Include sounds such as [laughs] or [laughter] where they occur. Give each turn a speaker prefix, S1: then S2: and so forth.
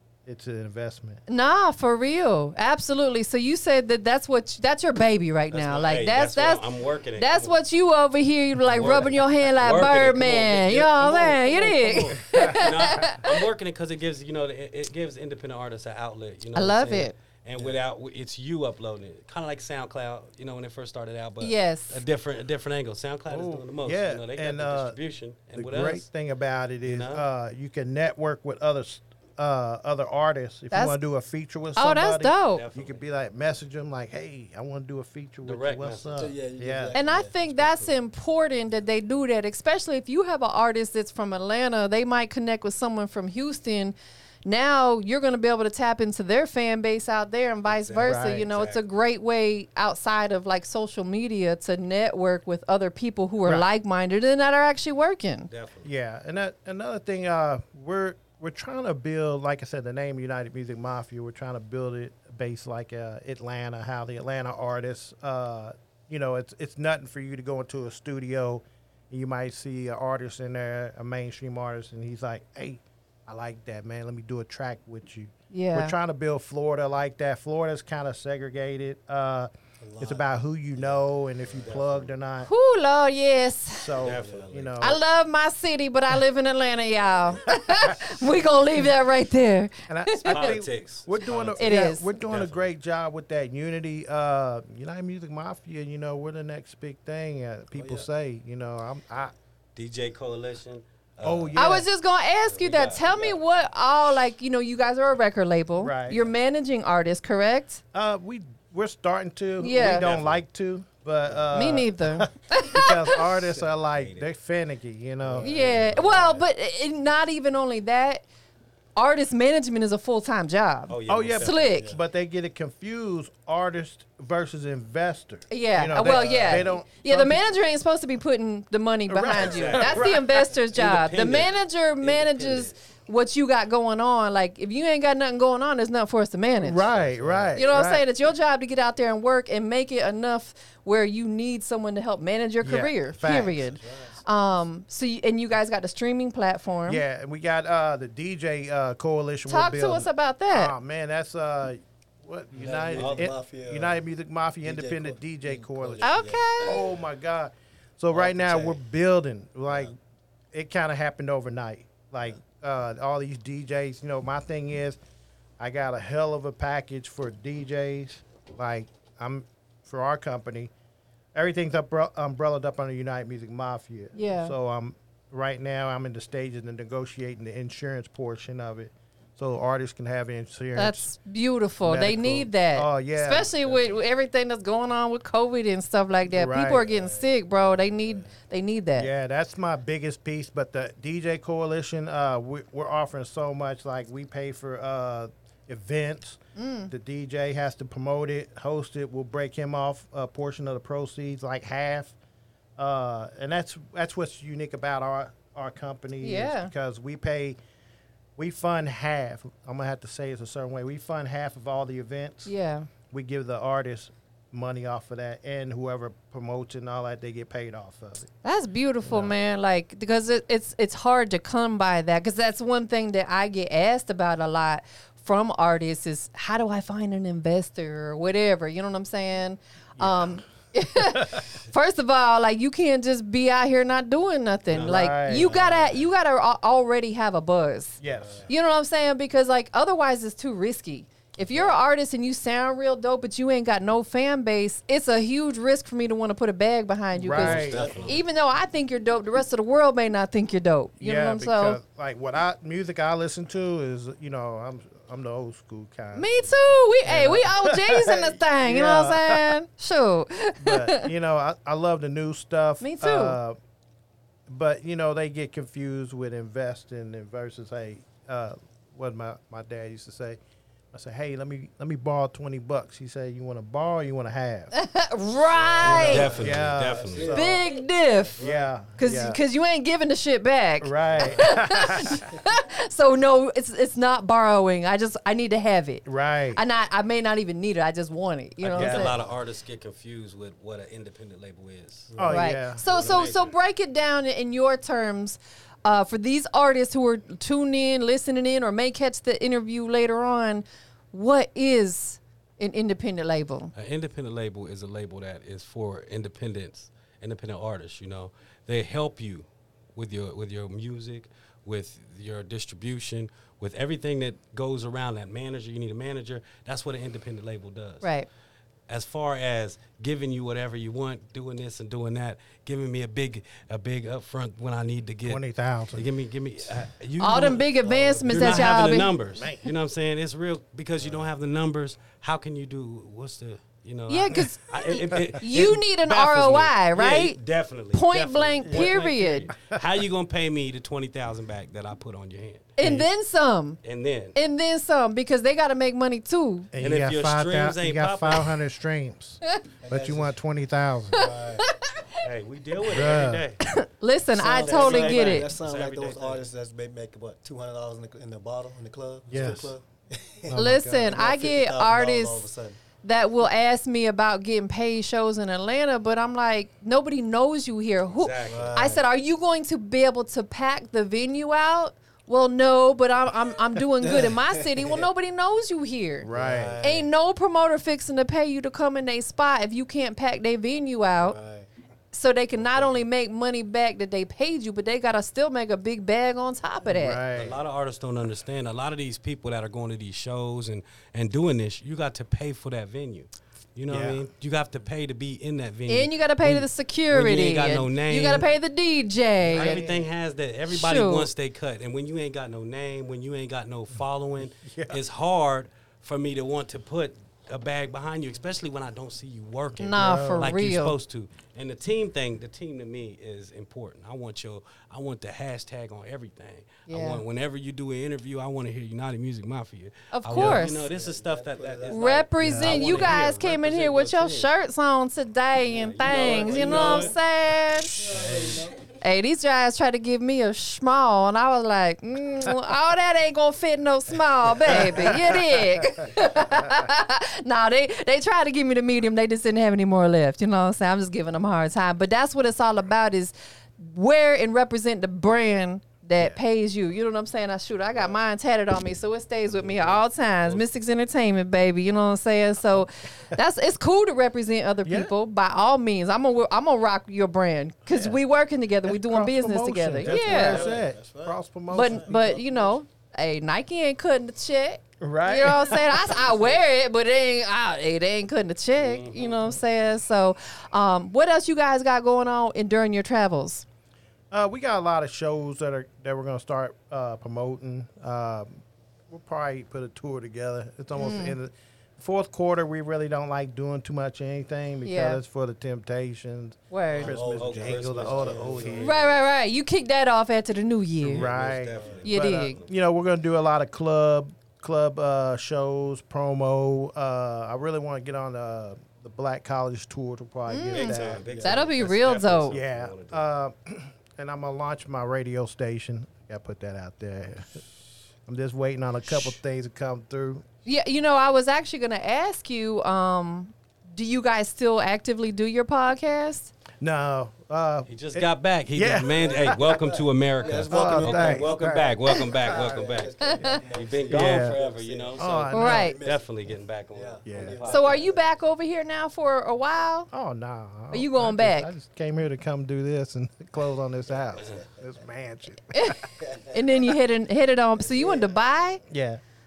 S1: it's an investment.
S2: Nah, for real. Absolutely. So you said that that's what that's your baby right
S3: That's
S2: now.
S3: my-
S2: like
S3: hey,
S2: that's
S3: that's
S2: that's,
S3: what I'm- I'm working it.
S2: That's
S3: Come
S2: what you over here you like
S3: Working
S2: rubbing
S3: it.
S2: your hand like
S3: Working it. Come on,
S2: Birdman.
S3: get-
S2: You know what I'm
S3: come on,
S2: saying? You
S3: come on,
S2: dig?
S3: come on. You
S2: [laughs]
S3: know, I'm working it because it gives you know it, it gives independent artists an outlet. You know,
S2: I
S3: what I'm
S2: love
S3: saying?
S2: it.
S3: And without it's you uploading it, kind of like SoundCloud. You know when it first started out, but
S2: Yes.
S3: a different a different angle. SoundCloud
S1: Oh,
S3: is doing the most.
S1: yeah,
S3: you know, they got
S1: and,
S3: the
S1: uh,
S3: distribution and
S1: the
S3: what
S1: great
S3: else?
S1: thing about it is
S3: know?
S1: uh, you can network with others, uh, other artists. If
S2: That's-
S1: you want to do a feature with
S2: Oh,
S1: somebody,
S2: that's dope.
S1: You
S3: Definitely.
S1: could be like message them like, "Hey, I want to do a feature with
S3: Direct
S1: you. What's
S3: message.
S1: up?"
S4: Yeah, you
S1: yeah.
S4: just
S2: And I think that's important that they do that, especially if you have an artist that's from Atlanta, they might connect with someone from Houston. Now you're going to be able to tap into their fan base out there and vice versa.
S1: Right,
S2: you know, it's a great way outside of like social media to network with other people who are
S1: Right.
S2: like minded and that are actually working.
S3: Definitely.
S1: Yeah, and that, another thing, uh, we're we're trying to build, like I said, the name United Music Mafia. We're trying to build it based like uh, Atlanta, how the Atlanta artists, uh, you know, it's it's nothing for you to go into a studio. and You might see an artist in there, a mainstream artist, and he's like, "Hey, I like that, man. Let me do a track with you."
S2: Yeah.
S1: We're trying to build Florida like that. Florida's kind of segregated. Uh,
S4: lot.
S1: it's about who you know and if you plugged or not.
S2: Whew, Lord, yes.
S1: So
S3: Definitely.
S1: you know,
S2: I love my city, but I live in Atlanta, y'all. [laughs] we gonna leave that right there.
S1: and I, I think
S3: Politics.
S1: We're doing a,
S2: It
S1: yeah,
S2: is.
S1: We're doing
S3: Definitely.
S1: a great job with that unity. Uh, United Music Mafia. You know, we're the next big thing. Uh, people
S3: Oh, yeah. Uh,
S1: say. You know, I'm. I,
S3: DJ Coalition. uh,
S1: oh yeah.
S2: I was just gonna ask you
S3: We
S2: that.
S3: got-
S2: Tell
S3: we
S2: me
S3: got-
S2: what all like you know. You guys are a record label.
S1: Right.
S2: You're managing artists, correct?
S1: Uh, we we're starting to.
S2: Yeah.
S1: We don't
S3: Definitely.
S1: like to, but uh,
S2: me
S1: [laughs]
S2: neither. [laughs]
S1: because artists are like they're finicky. You know.
S2: yeah. Well, but it, not even only that. Artist management is a full time job.
S3: Oh yeah.
S1: Oh
S3: most
S1: yeah, but-
S3: definitely.
S2: Slick.
S1: But they get it confused, artist versus investor.
S2: Yeah.
S1: You know,
S2: uh,
S1: they-
S2: well, yeah.
S1: They don't.
S2: yeah, the
S1: some peop-
S2: manager ain't supposed to be putting the money behind
S1: Right. [laughs]
S2: you. That's the investor's job. The
S3: Independent.
S2: manager manages what you got going on. Like if you ain't got nothing going on, there's nothing for us to manage.
S1: Right. Right.
S2: You know what I'm
S1: right.
S2: saying? It's your job to get out there and work and make it enough where you need someone to help manage your
S1: Yeah,
S2: career.
S1: facts.
S2: Period. Um. So you, and you guys got the streaming platform.
S1: Yeah, and we got uh, the DJ uh, coalition. we're
S2: Talk to us
S1: building.
S2: about that.
S1: Oh man, that's uh, what United
S4: Music
S1: in-
S4: Mafia.
S1: United Music Mafia
S4: DJ
S1: Independent
S4: Co-
S1: DJ Coalition.
S4: yeah.
S2: okay.
S1: Oh my God! So right now we're building. Like it kind of happened overnight. Like uh, all these DJs. You know, my thing is, I got a hell of a package for DJs. Like I'm for our company, everything's umbre- umbrellaed up under United Music Mafia.
S2: Yeah.
S1: So um, right now I'm in the stages of negotiating the insurance portion of it. So artists can have insurance.
S2: That's beautiful. They
S1: Medical.
S2: need that.
S1: Oh, yeah.
S2: Especially with, with everything that's going on with COVID and stuff like that.
S1: Right.
S2: People are getting sick, bro. They need they need that.
S1: Yeah, that's my biggest piece. But the DJ Coalition, uh, we, we're offering so much. Like we pay for uh, events.
S2: Mm.
S1: The DJ has to promote it, host it. We'll break him off a portion of the proceeds, like half. Uh, and that's that's what's unique about our our company. is
S2: Yeah.
S1: because we pay. We fund half. I'm gonna have to say it's a certain way. We fund half of all the events
S2: Yeah.
S1: we give the artists money off of that, and whoever promotes and all that, they get paid off of it.
S2: That's beautiful, man. Like because it, it's it's hard to come by that because that's one thing that I get asked about a lot from artists is how do I find an investor or whatever. You know what I'm saying? Um, [laughs] first of all, like you can't just be out here not doing nothing. Like
S1: Right.
S2: you gotta you gotta al- already have a buzz.
S1: Yes.
S2: You know what I'm saying? Because like otherwise it's too risky. If you're an artist and you sound real dope, but you ain't got no fan base, it's a huge risk for me to want to put a bag behind you. 'cause
S1: Right.
S3: Definitely.
S2: even though I think you're dope, the rest of the world may not think you're dope. You know what I'm saying?
S1: because, like what I music I listen to is you know I'm I'm the old school kind.
S2: Me too. We hey, we OGs in this thing. You know what I'm saying? Shoot. [laughs]
S1: But you know I, I love the new stuff.
S2: Me too.
S1: Uh, but you know they get confused with investing and versus hey, uh, what my my dad used to say. I said, hey, let me let me borrow twenty bucks. He said, you want to borrow, or you want
S2: [laughs]
S1: to have.
S2: right.
S3: Definitely.
S1: Yeah.
S3: Definitely.
S1: So-
S2: Big diff.
S1: yeah.
S2: Cause,
S1: yeah.
S2: cause you ain't giving the shit back. [laughs]
S1: [laughs] Right.
S2: So no, it's it's not borrowing. I just I need to have it.
S1: right.
S2: And I, I may not even need it. I just want it. You know
S3: I
S2: what I'm
S3: think a
S2: saying?
S3: lot of artists get confused with what an independent label is.
S1: oh
S2: right.
S1: yeah.
S2: So so so
S3: Automation.
S2: break it down in your terms uh, for these artists who are tuning in, listening in, or may catch the interview later on. What is an independent label?
S3: An independent label is a label that is for independents, independent artists. You know, they help you with your with your music, with your distribution, with everything that goes around that manager. You need a manager. That's what an independent label does.
S2: Right.
S3: As far as giving you whatever you want, doing this and doing that, giving me a big a big upfront when I need to get
S1: Twenty thousand.
S3: Give me give me uh, you
S2: All them
S3: don't-
S2: big advancements
S3: you're
S2: that
S3: not
S2: y'all
S3: having
S2: be.
S3: the numbers. You know what I'm saying? It's real because you don't have the numbers. How can you do? What's the you know?
S2: Yeah,
S3: I-
S2: 'cause
S3: I- it- it- it-
S2: you
S3: it
S2: need an
S3: baffles me.
S2: ROI,
S3: Yeah,
S2: right?
S3: definitely.
S2: Point
S3: definitely.
S2: blank,
S3: blank
S2: period.
S3: How you gonna pay me the twenty thousand back that I put on your hand?
S2: And then some.
S3: And then
S2: And then some because they got to make money too.
S1: And,
S3: And
S1: you
S3: if
S1: got
S3: your
S1: five
S3: streams
S1: thousand, you
S3: ain't
S1: got
S3: popping-
S1: five
S2: [laughs]
S1: hundred streams, but you want twenty
S3: [laughs]
S1: thousand.
S3: hey, we deal with it every day.
S2: Listen, I
S4: Sound-
S2: totally
S4: that
S2: get
S4: sound- That
S2: it.
S3: It's
S4: sounds like
S3: everyday
S4: those
S3: thing.
S4: artists that's been making what two hundred dollars in the in the bottle in the club, strip
S1: Yes.
S4: club.
S2: Listen, I get
S4: $50,000 all of a
S2: artists
S4: sudden.
S2: that will ask me about getting paid shows in Atlanta, but I'm like, nobody knows you here. Who?
S3: Exactly.
S2: I said, are you going to be able to pack the venue out? Well, no, but I'm I'm, I'm doing good in my city. Well, nobody knows you here.
S1: Right.
S2: Ain't no promoter fixing to pay you to come in their spot if you can't pack their venue out.
S4: Right.
S2: So they can not only make money back that they paid you, but they gotta still make a big bag on top of that.
S1: Right.
S3: A lot of artists don't understand. A lot of these people that are going to these shows and, and doing this, you got to pay for that venue. You know what I
S1: Yeah.
S3: mean? You have to pay to be in that venue.
S2: And you gotta pay to the security.
S3: ain't got
S2: and
S3: no name.
S2: You gotta pay the DJ. and-
S3: Everything has that. Everybody
S2: Shoot.
S3: wants they cut. And when you ain't got no name, when you ain't got no following, it's hard for me to want to put a bag behind you, especially when I don't see you working.
S2: Nah, for
S3: like you
S2: real.
S3: supposed to. And the team thing, the team to me is important. I want your, I want the hashtag on everything. I
S2: Yeah.
S3: want whenever you do an interview, I want to hear United Music Mafia.
S2: Of
S3: I want-
S2: course.
S3: you know, this is stuff that, that is like- I
S2: represent
S3: wanna
S2: you guys
S3: hear,
S2: came in
S3: represent
S2: here with your
S3: team.
S2: shirts on today and
S3: Yeah, you know
S2: things
S3: it,
S2: you know,
S3: you know
S2: what i'm saying hey these guys tried to give me a small and i was like mm, all that ain't gonna fit no small baby you dig [laughs] nah, they they tried to give me the medium. They just didn't have any more left. You know what I'm saying? I'm just giving them a hard time. But that's what it's all about is wear and represent the brand that pays you. You know what I'm saying? I shoot, I got mine tatted on me, so it stays with me at all times. Mystics Entertainment, baby. You know what I'm saying?
S1: [laughs]
S2: So that's it's cool to represent other
S1: Yeah.
S2: people by all means. I'm gonna I'm gonna rock your brand because we working together. we doing business
S1: Cross-promotion.
S2: together.
S1: That's
S2: yeah.
S1: Where it's at. Cross promotion.
S2: But but you know, hey, Nike ain't cutting the check.
S1: Right.
S2: You know what I'm saying? I, I wear it, but it ain't I, it ain't cutting the check.
S1: Mm-hmm.
S2: You know what I'm saying? So, um, what else you guys got going on in during your travels?
S1: Uh, we got a lot of shows that are that we're gonna start uh, promoting. Um, we'll probably put a tour together. It's almost
S2: Mm.
S1: the end of fourth quarter. We really don't like doing too much of anything because
S2: Yeah.
S1: it's for the Temptations,
S2: Word.
S1: Christmas
S3: Oh, oh,
S1: jingle, the
S3: Christmas
S1: all the
S3: jingle.
S1: old hits.
S2: Right, right, right. You kick that off after the new year.
S1: Right.
S3: definitely.
S2: You
S1: But, uh,
S2: dig?
S1: you know, we're gonna do a lot of club club uh, shows, promo. Uh, I really want to get on the the Black College tour to probably get
S2: Mm.
S3: Big
S1: that.
S3: time, big time.
S2: That'll be
S3: That's
S2: real
S3: definitely
S2: dope.
S3: something we
S1: Yeah.
S3: wanna do.
S1: Uh, [clears throat] and I'm gonna launch my radio station. I put that out there. I'm just waiting on a couple things to come through.
S2: Yeah. You know, I was actually gonna ask you. Um, do you guys still actively do your podcast?
S1: No, uh,
S3: He just
S1: it-
S3: got back. He
S1: Yeah.
S3: just, man, hey, welcome to America.
S1: welcome
S3: okay,
S1: back.
S3: welcome
S1: Right.
S3: back. Welcome back. Welcome back. You've been gone
S1: Yeah.
S3: forever, you know. So
S1: Oh, I know.
S2: Right.
S3: definitely getting back on.
S1: Yeah.
S3: on the podcast.
S2: So, are you back over here now for a while?
S1: Oh no! Are
S2: you going back?
S1: I just came here to come do this and [laughs] close on this house, this
S2: [laughs]
S1: mansion.
S2: And then you headed headed on. So you in Dubai?
S1: Yeah,